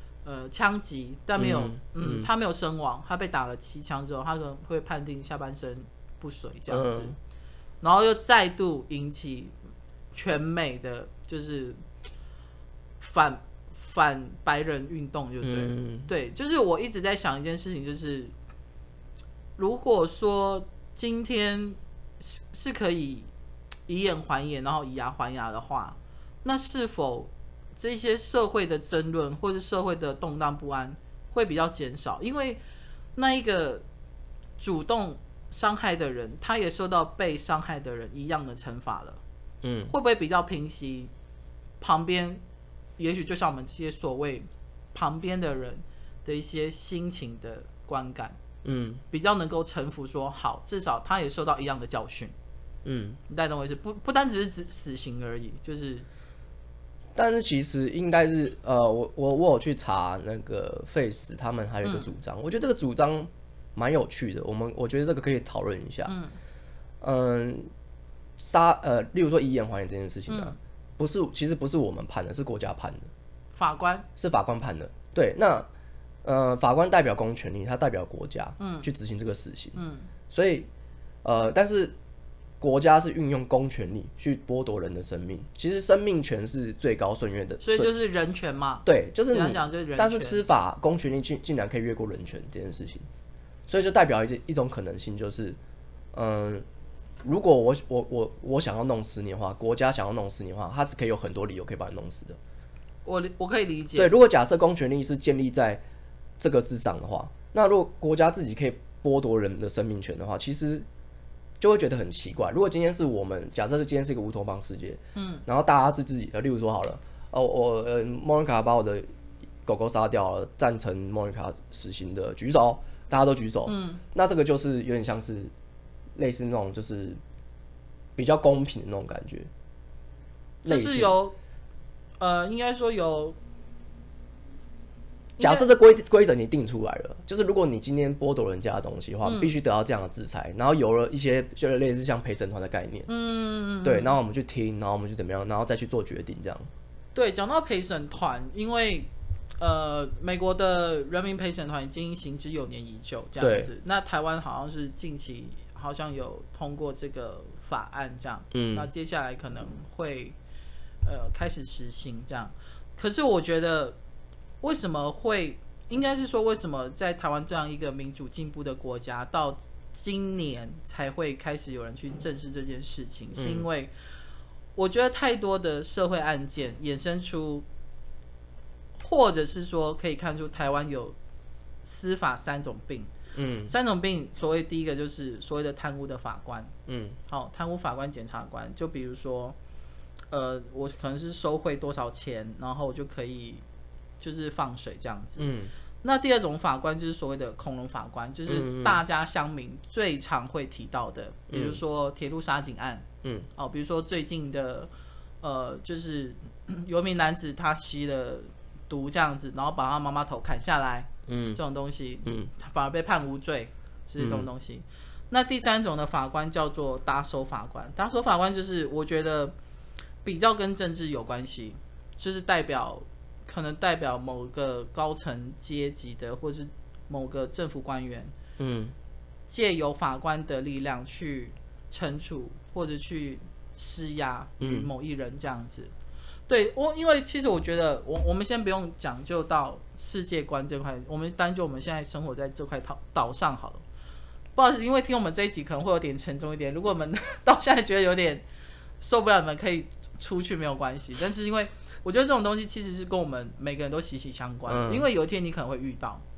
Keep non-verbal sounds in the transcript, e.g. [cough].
呃枪击，但没有，嗯嗯，嗯他没有身亡，他被打了七枪之后，他可能会判定下半身不遂这样子，嗯然后又再度引起全美的就是反反白人运动，就对了。嗯对，就是我一直在想一件事情，就是如果说今天是是可以以眼还眼，然后以牙还牙的话，那是否这些社会的争论或者社会的动荡不安会比较减少？因为那一个主动伤害的人，他也受到被伤害的人一样的惩罚了。嗯会不会比较平息？旁边也许就像我们这些所谓旁边的人的一些心情的观感，嗯比较能够臣服说好，至少他也受到一样的教训。嗯，你大概懂我意思？不不单只是指死刑而已，就是但是其实应该是呃，我我我有去查那个 Face，他们还有一嗯个主张，我觉得这个主张蛮有趣的，我们我觉得这个可以讨论一下。嗯杀呃，例如说以眼还眼这件事情嗯啊，不是其实不是我们判的，是国家判的，法官是法官判的。对，那呃，法官代表公权力，他代表国家，嗯，去执行这个死刑，嗯，所以呃，但是国家是运用公权力去剥夺人的生命，其实生命权是最高顺位的，所以就是人权嘛，对，就是简单你，讲就是人但是权司法公权力竟竟然可以越过人权这件事情，所以就代表一一种可能性，就是，嗯，如果我我我我想要弄死你的话，国家想要弄死你的话，它是可以有很多理由可以把你弄死的。我我可以理解。对，如果假设公权力是建立在这个之上的话，那如果国家自己可以剥夺人的生命权的话，其实就会觉得很奇怪。如果今天是我们假设是今天是一个乌托邦世界，嗯，然后大家是自己的，例如说好了，哦，我呃莫妮卡把我的狗狗杀掉了，赞成莫妮卡死刑的举手，大家都举手，嗯，那这个就是有点像是类似那种就是比较公平的那种感觉，就类是似由呃，应该说由假设这规规则你定出来了，就是如果你今天剥夺人家的东西的话，必须得到这样的制裁，然后有了一些就是类似像陪审团的概念，嗯，对，然后我们去听，然后我们去怎么样，然后再去做决定，这样，对，讲到陪审团，因为呃，美国的人民陪审团已经行之有年已久，这样子。那台湾好像是近期好像有通过这个法案，这样。嗯那接下来可能会呃开始实行这样。可是我觉得为什么会，应该是说为什么在台湾这样一个民主进步的国家，到今年才会开始有人去正视这件事情，是因为我觉得太多的社会案件衍生出，或者是说可以看出台湾有司法三种病，嗯三种病，所谓第一个就是所谓的贪污的法官。嗯好、贪污法官、检察官，就比如说，呃，我可能是收贿多少钱，然后我就可以就是放水这样子。嗯那第二种法官就是所谓的恐龙法官，就嗯是大家乡民最常会提到的，比如说铁路杀警案，嗯，哦，比如说最近的，呃，就是 [clears throat] 嗯有一名男子他吸了毒这样子，然后把他妈妈头砍下来，嗯这种东西，嗯，反而被判无罪，是这种东西。那第三种的法官叫做打手法官，打手法官就是我觉得比较跟政治有关系，就是代表可能代表某个高层阶级的，或是某个政府官员，嗯借由法官的力量去惩处或者去施压于某一人这样子。对我，因为其实我觉得，我我们先不用讲究到世界观这块，我们单就我们现在生活在这块岛岛上好了。不好意思，因为听我们这一集可能会有点沉重一点，如果我们 [laughs] 到现在觉得有点受不了，你们可以出去没有关系。但是因为我觉得这种东西其实是跟我们每个人都息息相关的，嗯因为有一天你可能会遇到，